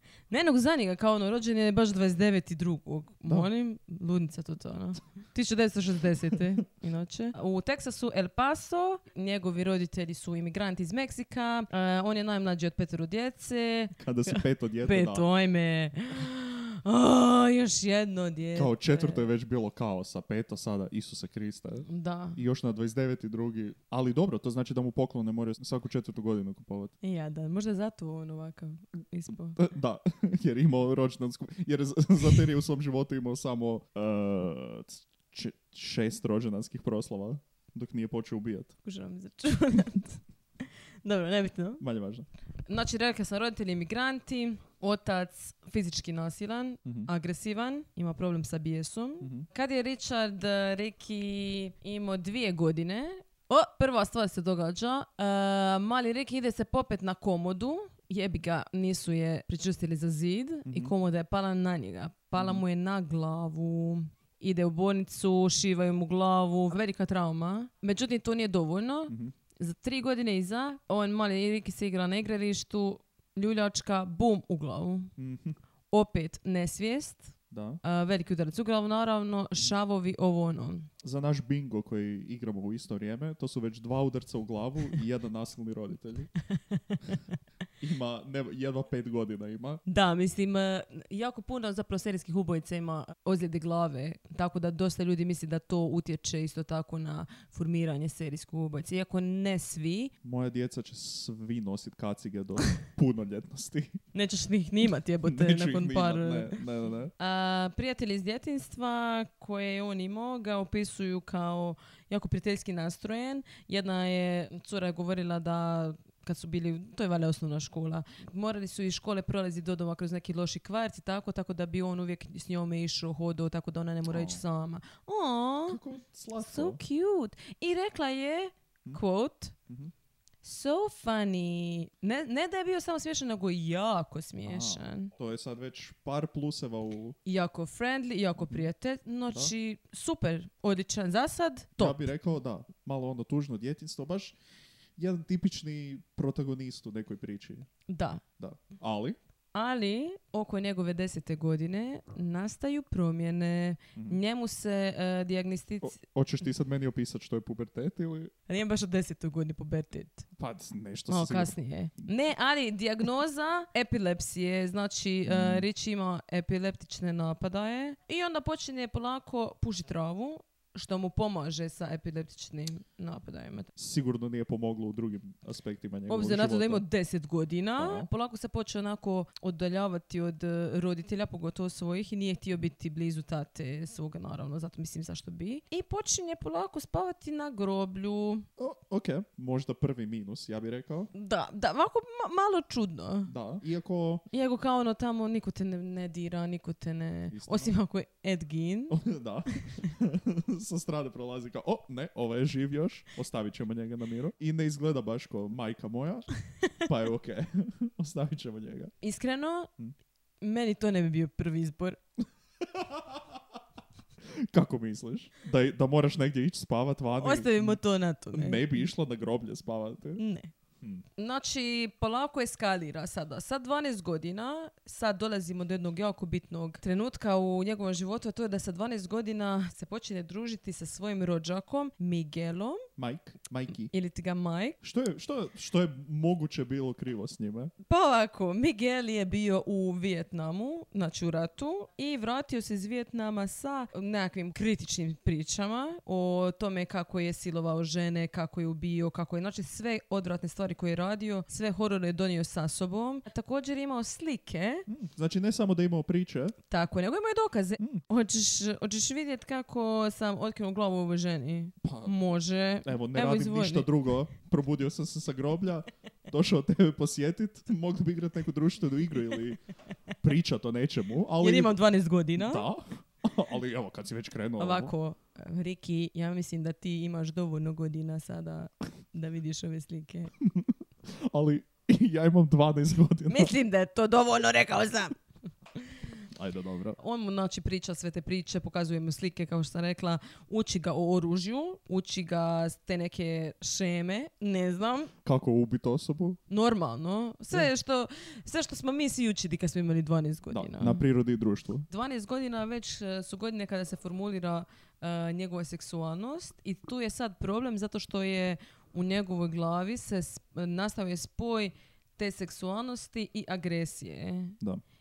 Ne, nego za njega, kao ono, rođen je baš 29.2. Da. Molim, ludnica totalna. 1960. inače. U Teksasu El Paso, njegovi roditelji su imigranti iz Meksika, eh, e, on je najmlađi od petero djece, Kada si peto djete, pet da. ojme. "A, još jedno dijete. Kao četvrto je već bilo kaosa, peto sada Isuse Krista. Da, I još na 29. drugi. Ali dobro, to znači da mu poklone moraju svaku četvrtu godinu kupovati. jadan. Možda zato on ovakav ispao. E, Da, jer je imao rođendansku... Jer z- zato jer je u svom životu imao samo e, c- č- šest rođendanskih proslava dok nije počeo ubijat. Kužila mi začunat. Dobro, nebitno. Manje važno. Znači, rekla sam roditelji imigranti, otac fizički nasilan, Mhm. agresivan, ima problem sa bijesom. Mhm. Kad je Richard eh, Ricky imao dvije godine, o, prva stvar se događa, e, mali Ricky ide se popet na komodu, jebi ga, nisu je pričustili za zid i Mhm. komoda je pala na njega. Pala Mhm. mu je na glavu. Ide u bolnicu, šivaju mu glavu, velika trauma. Međutim, to nije dovoljno. Mhm. Za tri godine iza, on mali Riki se igra na igralištu, ljuljačka, bum, u glavu. Mhm. Opet nesvijest, Da. a, veliki udarac u glavu, naravno, šavovi, ovo ono. Za naš bingo koji igramo u isto vrijeme, to su već dva udarca u glavu i jedan nasilni roditelj. Ima, ne, jedva pet godina ima. Da, mislim, e, jako puno zapravo serijskih ubojica ima ozljede glave, tako da dosta ljudi misli da to utječe isto tako na formiranje serijskog ubojice. Iako ne svi, Moja djeca će svi nositi kacige do punoljetnosti. nećeš ni ih ni imati jebote Neću ih nakon ni par... imat, ne, ne, ne, ne. A, prijatelji iz djetinstva koje je on imao ga opisuju kao jako prijateljski nastrojen. Jedna je cura je govorila da kad su bili, to je valjda osnovna škola, morali su iz škole prolaziti do doma kroz neki loši kvart i tako, tako da bi on uvijek s njome išao, hodao, tako da ona ne mora O. ići sama. O, Kako slatko. so cute. I rekla je, Mhm. quote, Mhm. so funny. Ne, ne da je bio samo smiješan, nego jako smiješan. To je sad već par pluseva u... jako friendly, jako Mhm. prijatelj. Znači, super, odličan za sad, top. Ja bih rekao da, malo ono tužno djetinstvo, baš jedan tipični protagonist u nekoj priči. Da. Da. Ali, Ali, oko njegove desete godine nastaju promjene. Mhm. Njemu se uh, o- hoćeš ti sad meni opisati što je pubertet ili... Nije baš od desetoj godini pubertet. Pa, nešto Malo sigurno- kasnije. Ne, ali dijagnoza epilepsije. Znači, Mhm. uh, Rich ima epileptične napadaje i onda počinje polako pušiti travu, što mu pomaže sa epileptičnim napadajima. sigurno nije pomoglo u drugim aspektima njegovog Obzirom na to da života. ima 10 godina, Aha. polako se počeo onako oddaljavati od e, roditelja, pogotovo svojih, i nije htio biti blizu tate svoga, naravno, zato mislim zašto bi. I počinje polako spavati na groblju. O, ok, možda prvi minus, ja bih rekao. Da, da, ovako ma- malo čudno. Da, iako... Iako kao ono tamo niko te ne, ne dira, niko te ne... Istina. Osim ako je Edgin. da, sa strane prolazi kao, o, ne, ovaj je živ još, ostavit ćemo njega na miru. I ne izgleda baš kao majka moja, pa je ok, ostavit ćemo njega. Iskreno, Mm. meni to ne bi bio prvi izbor. Kako misliš? Da, da moraš negdje ići spavat vani? Ostavimo to na to. Ne bi išlo na groblje spavati. Ne. Hmm. Znači, polako eskalira sada. Sa 12 godina, sad dolazimo do jednog jako bitnog trenutka u njegovom životu, a to je da sa 12 godina se počinje družiti sa svojim rođakom Miguelom, Mike, Mikey. ili ti ga Mike. Što je, što, što je moguće bilo krivo s njime? Pa ovako, Miguel je bio u Vijetnamu, znači u ratu, i vratio se iz Vijetnama sa nekakvim kritičnim pričama o tome kako je silovao žene, kako je ubio, kako je, znači sve odvratne stvari koje je radio, sve horore je donio sa sobom. Također je imao slike Mm, Znači, ne samo da je imao priče, Tako, nego imaju dokaze. Mm. Hoćeš, hoćeš vidjet kako sam otkinuo glavu ovoj ženi? pa Može. Evo, ne Evo, radim izvoli. ništa drugo. Probudio sam se sa groblja, došao tebe posjetit, mogli bi igrat neku društvenu igru ili pričat o nečemu, ali... Jer imam 12 godina. Da, ali evo, kad si već krenuo... Ovako, Riki, ja mislim da ti imaš dovoljno godina sada da vidiš ove slike. Ali ja imam 12 godina. Mislim da je to dovoljno, rekao sam. Ajde, dobro. On mu znači priča sve te priče, pokazuje mu slike kao što sam rekla, uči ga o oružju, uči ga s te neke šeme, ne znam, Kako ubiti osobu? normalno. Sve što, sve što smo mi svi učili kad smo imali 12 godina. Da, na prirodi i društvu. 12 godina već e, su godine kada se formulira e, njegova seksualnost i tu je sad problem zato što je u njegovoj glavi se s- nastao je spoj te seksualnosti i agresije. Da.